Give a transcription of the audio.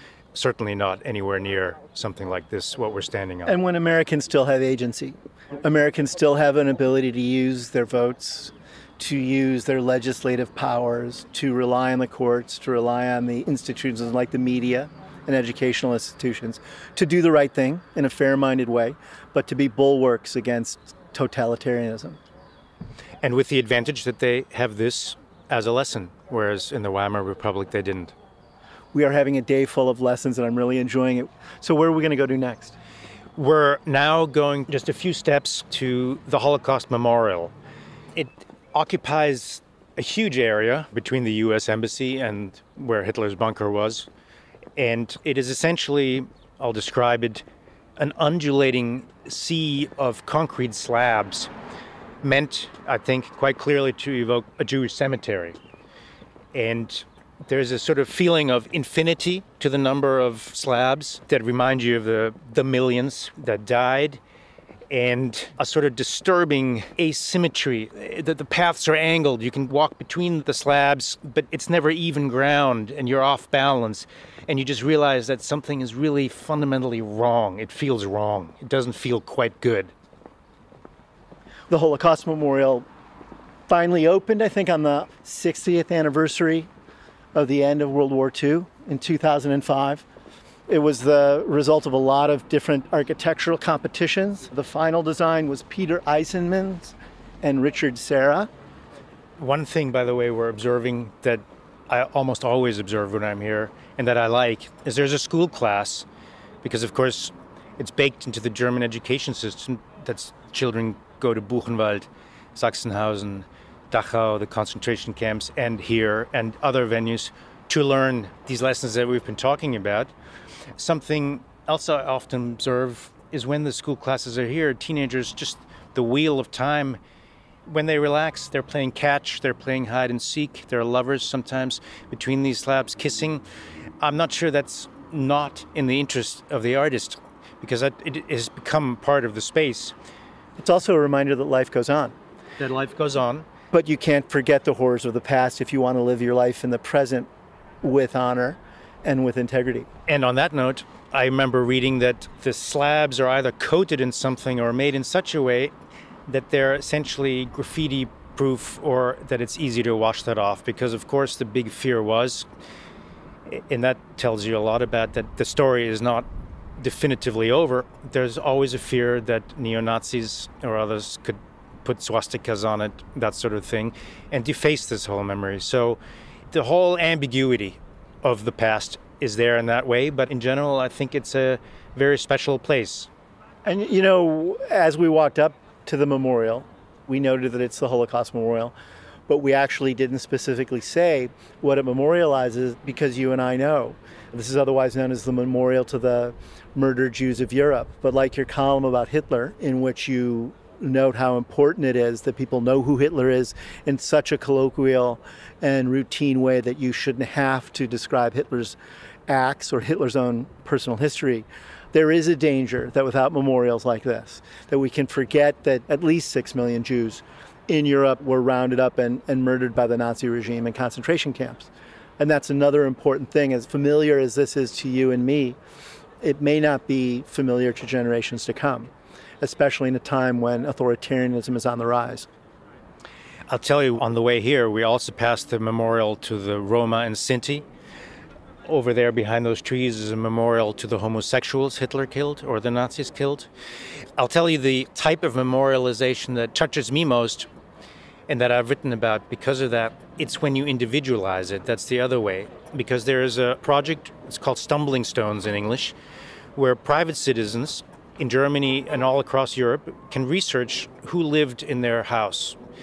certainly not anywhere near something like this, what we're standing on. And when Americans still have agency, Americans still have an ability to use their votes, to use their legislative powers, to rely on the courts, to rely on the institutions like the media and educational institutions, to do the right thing in a fair minded way, but to be bulwarks against totalitarianism. And with the advantage that they have this as a lesson, whereas in the Weimar Republic they didn't we are having a day full of lessons and I'm really enjoying it. So, where are we going to go to next? We're now going just a few steps to the Holocaust Memorial. It occupies a huge area between the US Embassy and where Hitler's bunker was. And it is essentially, I'll describe it, an undulating sea of concrete slabs meant, I think, quite clearly to evoke a Jewish cemetery. And There's a sort of feeling of infinity to the number of slabs that remind you of the, the millions that died and a sort of disturbing asymmetry. That the paths are angled. You can walk between the slabs but it's never even ground and you're off balance. And you just realize that something is really fundamentally wrong. It feels wrong. It doesn't feel quite good. The holocaust memorial finally opened i think on the 60th anniversary of the end of world war ii in 2005 it was the result of a lot of different architectural competitions. The final design was Peter Eisenman's and Richard Serra. One thing, by the way, we're observing that I almost always observe when I'm here and that I like is there's a school class because, of course, it's baked into the German education system that children go to Buchenwald, Sachsenhausen, Dachau, the concentration camps, and here and other venues to learn these lessons that we've been talking about. Something else I often observe is when the school classes are here, teenagers just the wheel of time. When they relax, they're playing catch, they're playing hide and seek, they're lovers sometimes between these slabs kissing. I'm not sure that's not in the interest of the artist because it has become part of the space. It's also a reminder that life goes on. That life goes on. But you can't forget the horrors of the past if you want to live your life in the present with honor and with integrity. And on that note, I remember reading that the slabs are either coated in something or made in such a way that they're essentially graffiti proof or that it's easy to wash that off because of course the big fear was and that tells you a lot about that the story is not definitively over there's always a fear that neo-nazis or others could put swastikas on it that sort of thing and deface this whole memory so the whole ambiguity of the past is there in that way. But in general, I think it's a very special place. And you know, as we walked up to the memorial, we noted that it's the Holocaust Memorial, but we actually didn't specifically say what it memorializes because you and I know. This is otherwise known as the Memorial to the Murdered Jews of Europe. But like your column about Hitler, in which you note how important it is that people know who Hitler is in such a colloquial and routine way that you shouldn't have to describe Hitler's acts or Hitler's own personal history. There is a danger that without memorials like this, that we can forget that at least six million Jews in Europe were rounded up and, and murdered by the Nazi regime in concentration camps. And that's another important thing. As familiar as this is to you and me, it may not be familiar to generations to come especially in a time when authoritarianism is on the rise. I'll tell you, on the way here, we also passed the memorial to the Roma and Sinti. Over there, behind those trees, is a memorial to the homosexuals Hitler killed or the Nazis killed. I'll tell you the type of memorialization that touches me most and that I've written about because of that. It's when you individualize it. That's the other way. Because there is a project, it's called Stumbling Stones in English, where private citizens in Germany and all across Europe can research who lived in their house.